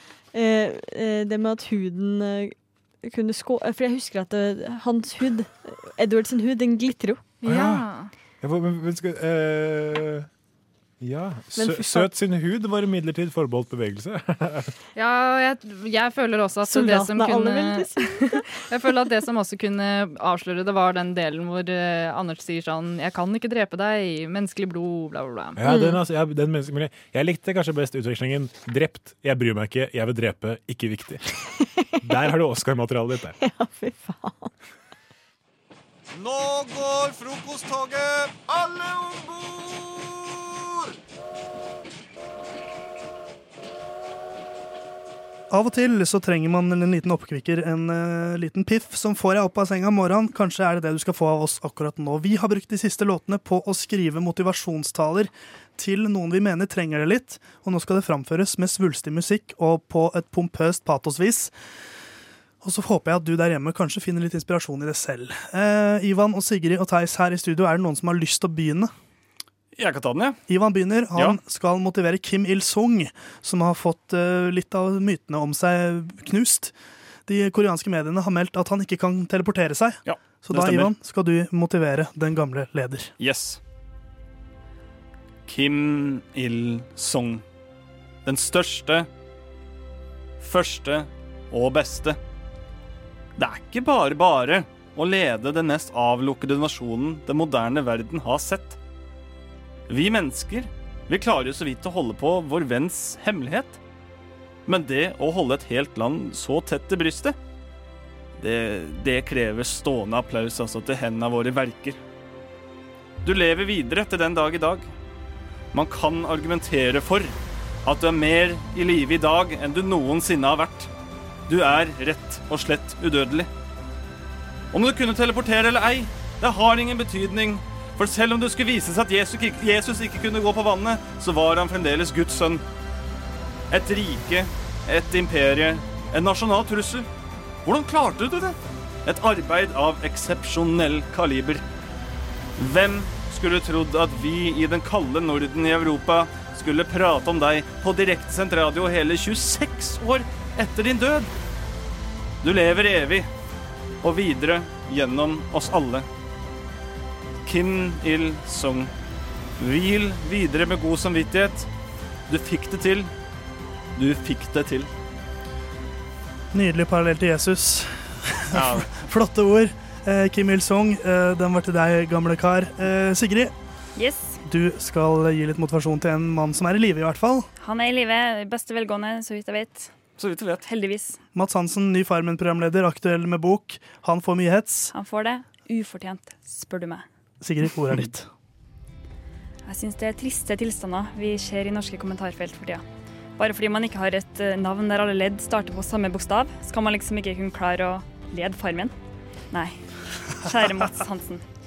Eh, eh, det med at huden eh, kunne skå... eh, For jeg husker at eh, hans hud, eh, Edward sin hud, den glitrer jo. Ja. Ja, hvor- men- men skal, eh, ja. Sø, Men for faen. søt sin hud var imidlertid forbeholdt bevegelse. Ja, jeg, jeg føler også at det som Soldaten er alle kunne Jeg føler at det som også kunne avsløre det, var den delen hvor eh, Anders sier sånn Jeg kan ikke drepe deg, menneskelig blod, bla, bla, bla. Ja, den, altså, jeg, den menneske- men jeg- jeg likte kanskje best utvekslingen 'drept', 'jeg bryr meg ikke', 'jeg vil drepe', 'ikke viktig'. Der har du Oscar-materialet ditt. Der. Nå går frokosttoget! Alle om bord! Av og til så trenger man en liten oppkvikker, en eh, liten piff som får deg opp av senga om morgenen. Kanskje er det det du skal få av oss akkurat nå. Vi har brukt de siste låtene på å skrive motivasjonstaler til noen vi mener trenger det litt, og nå skal det framføres med svulstig musikk og på et pompøst patosvis. Og så håper jeg at du der hjemme kanskje finner litt inspirasjon i det selv. Eh, Ivan og Sigrid og Theis her i studio, er det noen som har lyst til å begynne? Jeg kan ta den, jeg. Ivan begynner. Han Ja. skal motivere Kim Il-sung, som har fått eh, litt av mytene om seg knust. De koreanske mediene har meldt at han ikke kan teleportere seg. Så det da, stemmer. Ivan, skal du motivere den gamle leder. Yes. Kim Il-sung. Den største, første og beste. Det er ikke bare bare å lede den mest avlukkede nasjonen den moderne verden har sett. Vi mennesker vi klarer jo så vidt å holde på vår venns hemmelighet. Men det å holde et helt land så tett til brystet, det, det krever stående applaus altså til hendene våre verker. Du lever videre til den dag i dag. Man kan argumentere for at du er mer i live i dag enn du noensinne har vært. Du er rett og slett udødelig. Om du kunne teleportere eller ei, det har ingen betydning. For selv om det skulle vise seg at Jesus ikke, Jesus ikke kunne gå på vannet, så var han fremdeles Guds sønn. Et rike, et imperie, en nasjonal trussel. Hvordan klarte du det? Et arbeid av eksepsjonell kaliber. Hvem skulle trodd at vi i den kalde Norden i Europa skulle prate om deg på direktesendt radio hele 26 år etter din død? Du lever evig, og videre gjennom oss alle. Kim Il-sung. Hvil videre med god samvittighet. Du fikk det til. Du fikk det til. Nydelig parallell til Jesus. Ja. Flotte ord. Eh, Kim Il-sung, eh, den var til deg, gamle kar. Eh, Sigrid, Yes. du skal gi litt motivasjon til en mann som er i live, i hvert fall. Han er i live. i Beste velgående, så vidt jeg vet. Så vidt jeg vet. Heldigvis. Mats Hansen, ny Farmen-programleder, aktuell med bok. Han får mye hets. Han får det. Ufortjent, spør du meg. Sigrid, ordet er ditt. Jeg syns det er triste tilstander vi ser i norske kommentarfelt for tida. Bare fordi man ikke har et eh, navn der alle ledd starter på samme bokstav, skal man liksom ikke kunne klare å lede farmen. Nei. Kjære Mats Hansen.